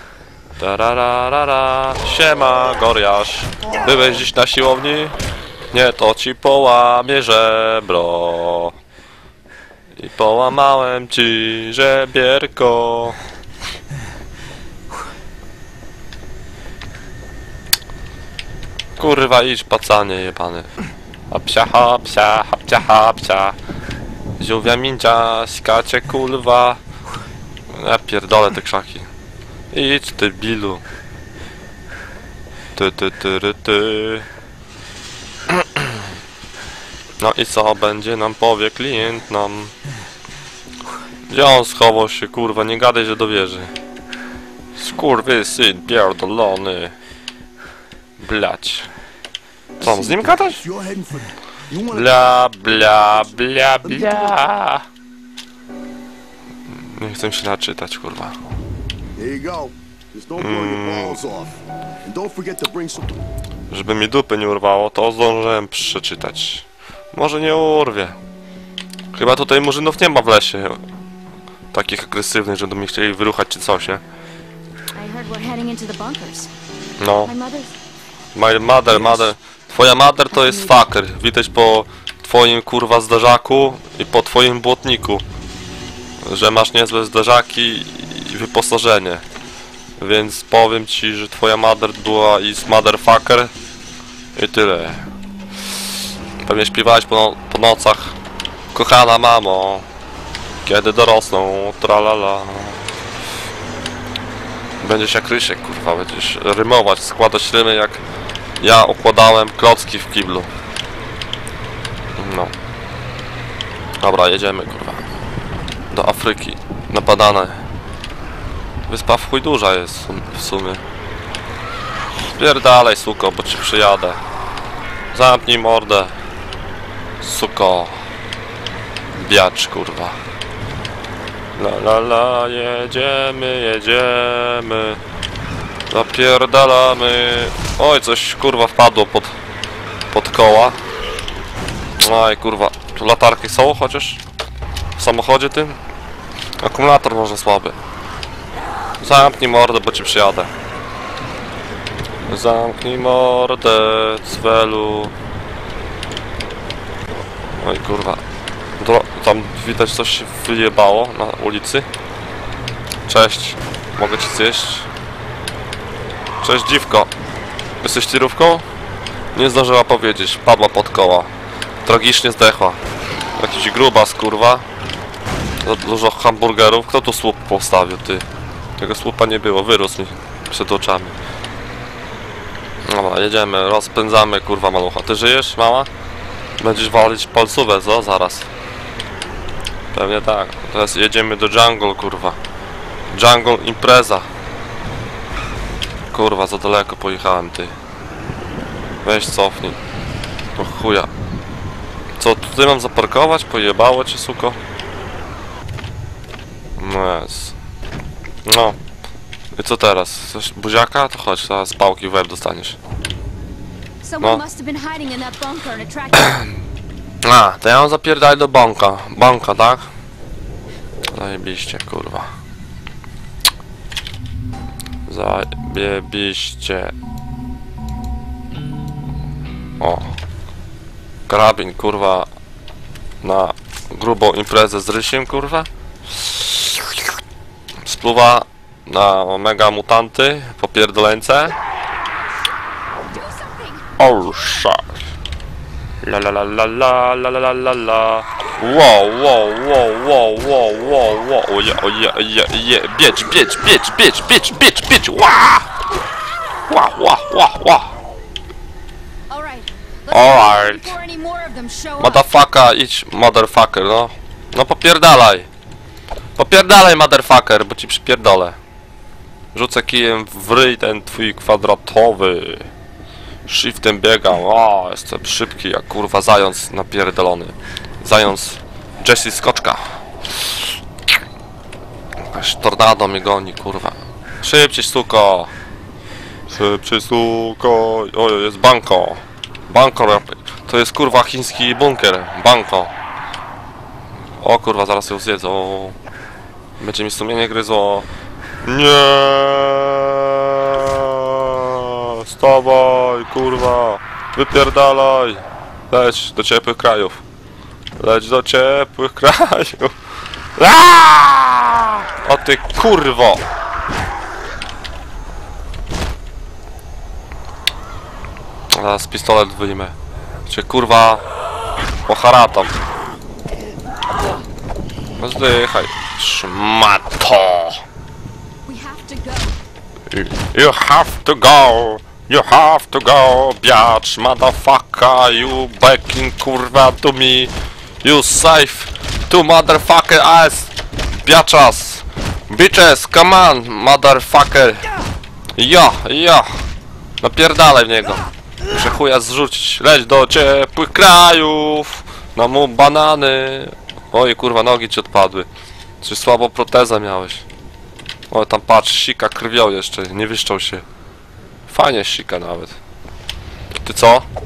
Tarararara, siema, Goriasz. Byłeś dziś na siłowni? Nie, to ci połamie żebro. I połamałem ci żebierko. Kurwa, idź pacanie jebany. Hapsia, hapsia, hapsia, hapsia. Ziółwia mincia, skacie kulwa. Ja pierdolę te krzaki. Idź ty bilu. Ty, ty, ty, ty, ty. No i co będzie nam powie klient nam? Gdzie on schował się kurwa, nie gadaj, że do wieży. Skurwysyn pierdolony. Blać. Co, z nim gadać? Bla bla bla bla. Nie chcę się naczytać, kurwa. Bring some. Żeby mi dupy nie urwało, to zdążyłem przeczytać. Może nie urwie. Chyba tutaj murzynów nie ma w lesie. Takich agresywnych, że mnie chcieli wyruchać czy coś, nie? No. My mother, mother. Twoja mother to jest fucker. Widać po twoim kurwa zderzaku i po twoim błotniku. Że masz niezłe zderzaki i wyposażenie. Więc powiem ci, że twoja mother była is motherfucker. I tyle. Pewnie śpiewałeś po, no po nocach. Kochana mamo, kiedy dorosną, tralala. Będziesz jak Rysiek, kurwa, będziesz rymować, składać rymy jak ja układałem klocki w kiblu. No. Dobra, jedziemy, kurwa. Do Afryki. Napadane. Wyspa w chuj duża jest w sumie. Spierdalaj, suko, bo ci przyjadę. Zamknij mordę. Suko. Biacz, kurwa. La la la, jedziemy, jedziemy. Zapierdalamy. Oj, coś kurwa wpadło pod, pod koła. Oj, kurwa. Tu latarki są chociaż? W samochodzie tym? Akumulator może słaby. Zamknij mordę, bo ci przyjadę. Zamknij mordę, cwelu. Oj, kurwa. Do, tam widać coś się wyjebało na ulicy. Cześć. Mogę ci zjeść? Cześć dziwko. Jesteś tirówką? Nie zdążyła powiedzieć. Padła pod koła. Tragicznie zdechła. Jakiś grubas, kurwa. Za dużo hamburgerów. Kto tu słup postawił, ty? Tego słupa nie było. Wyrósł mi przed oczami. Dobra, jedziemy. Rozpędzamy, kurwa, malucha. Ty żyjesz, mała? Będziesz walić palcówę, co? Zaraz. Pewnie tak. Teraz jedziemy do jungle, kurwa. Jungle impreza. Kurwa, za daleko pojechałem, ty. Weź cofnij. O chuja. Co, tutaj mam zaparkować? Pojebało cię, suko? No jest. No. I co teraz? Coś buziaka? To chodź, zaraz pałki w łeb dostaniesz. Attracted. A, to ja mam zapierdaj do banka. Banka, tak? Zajebiście, kurwa. Zajebiście. O. Karabin, kurwa. Na grubą imprezę z rysiem, kurwa. Spluwa na mega mutanty po pierdolęce. Do something! Oh shit. La la la la la la la la la la. Wow, wow, wow, wow, wow, wow, wow. Oh yeah, oh yeah, oh yeah, yeah. Bitch, bitch, bitch, bitch, bitch, bitch, bitch. Wah! Wah, wah, wah, wah. All right. Let's All go right. Before any more of them show up. Motherfucker, idź, motherfucker, no. No popierdalaj. Popierdalaj, motherfucker, bo ci przypierdolę. Rzucę kijem w ryj ten twój kwadratowy. Shiftem biegam. O, jestem szybki jak kurwa zając napierdolony. Zając Jesse Skoczka. Jakaś tornado mnie goni, kurwa. Szybciej, suko. Szybciej, suko. O, jest banko. Banko, to jest kurwa chiński bunkier. Banko. O kurwa, zaraz ją zjedzą. Będzie mi sumienie gryzło. Nie. Stawaj, kurwa. Wypierdalaj. Leć do ciepłych krajów. Leć do ciepłych krajów. Aaaa! O ty kurwo! Zaraz pistolet wyjmę. Cię kurwa poharatam. Zdychaj. Szmato! You have to go! You have to go, biatch, motherfucker, you backing kurwa to me. You safe to motherfucker ass, biatchas. Bitches, come on, motherfucker. Ja, ja. Napierdalaj w niego. Muszę chuja zrzucić. Leć do ciepłych krajów. Na mu banany. Oj kurwa, nogi ci odpadły. Czy słabo protezę miałeś? O, tam patrz, sika krwią jeszcze, nie wyszczał się. Fajnie sika nawet. Ty co?